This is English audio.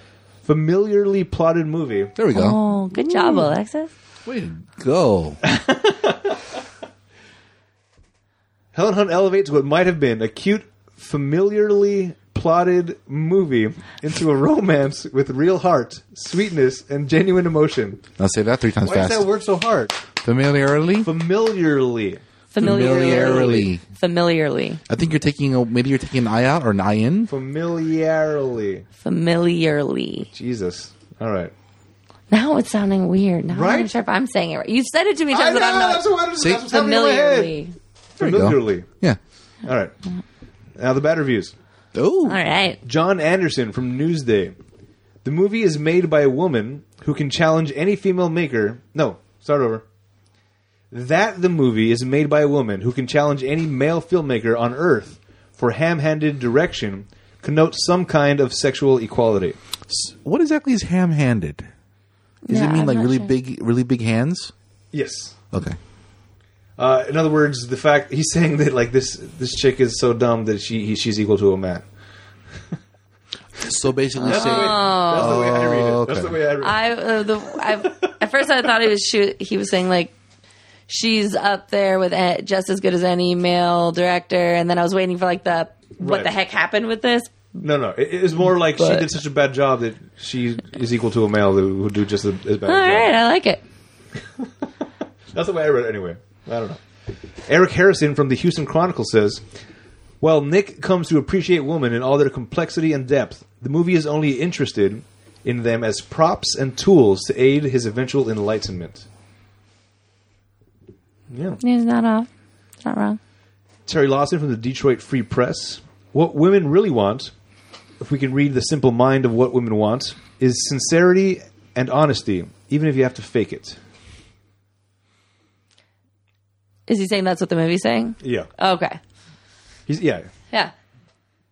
familiarly plotted movie. There we go. Oh, good Hmm. job, Alexis. Way to go. Helen Hunt elevates what might have been a cute, familiarly plotted movie into a romance with real heart, sweetness, and genuine emotion. Now say that three times Why fast. is that word so hard? Familiarly. Familiarly. Familiarly. Familiarly. I think you're taking a maybe you're taking an eye out or an eye in. Familiarly. Familiarly. Jesus. All right. Now it's sounding weird. Now I'm Right? not sure if I'm saying it right. You've said it too many times that I'm not. what, See? happening in my head. Familiarly. There you go. Familiarly. Yeah. All right. Now the bad reviews. Oh, All right. John Anderson from Newsday. The movie is made by a woman who can challenge any female maker. No, start over. That the movie is made by a woman who can challenge any male filmmaker on earth for ham-handed direction connotes some kind of sexual equality. what exactly is ham-handed? Does Yeah, it mean I'm like not really sure. big, really big hands? Yes. Okay. Uh, in other words, the fact he's saying that like this this chick is so dumb that she he, she's equal to a man. So basically, That's, the, way, say, that's the way I read it. That's the okay. way I read it. I, uh, the, I at first I thought it was shoot. He was saying like she's up there with eh, just as good as any male director, and then I was waiting for like the what Right. the heck happened with this. No, no. It, it was more like she But- did such a bad job that she is equal to a male that would do just as as bad. All a job. right, I like it. That's the way I read it anyway. I don't know. Eric Harrison from the Houston Chronicle says, "While Nick comes to appreciate women in all their complexity and depth, the movie is only interested in them as props and tools to aid his eventual enlightenment." Yeah. He's not off. It's not wrong. Terry Lawson from the Detroit Free Press. What women really want, if we can read the simple mind of what women want, is sincerity and honesty, even if you have to fake it. Is he saying that's what the movie's saying? Yeah. Okay. He's, yeah. Yeah.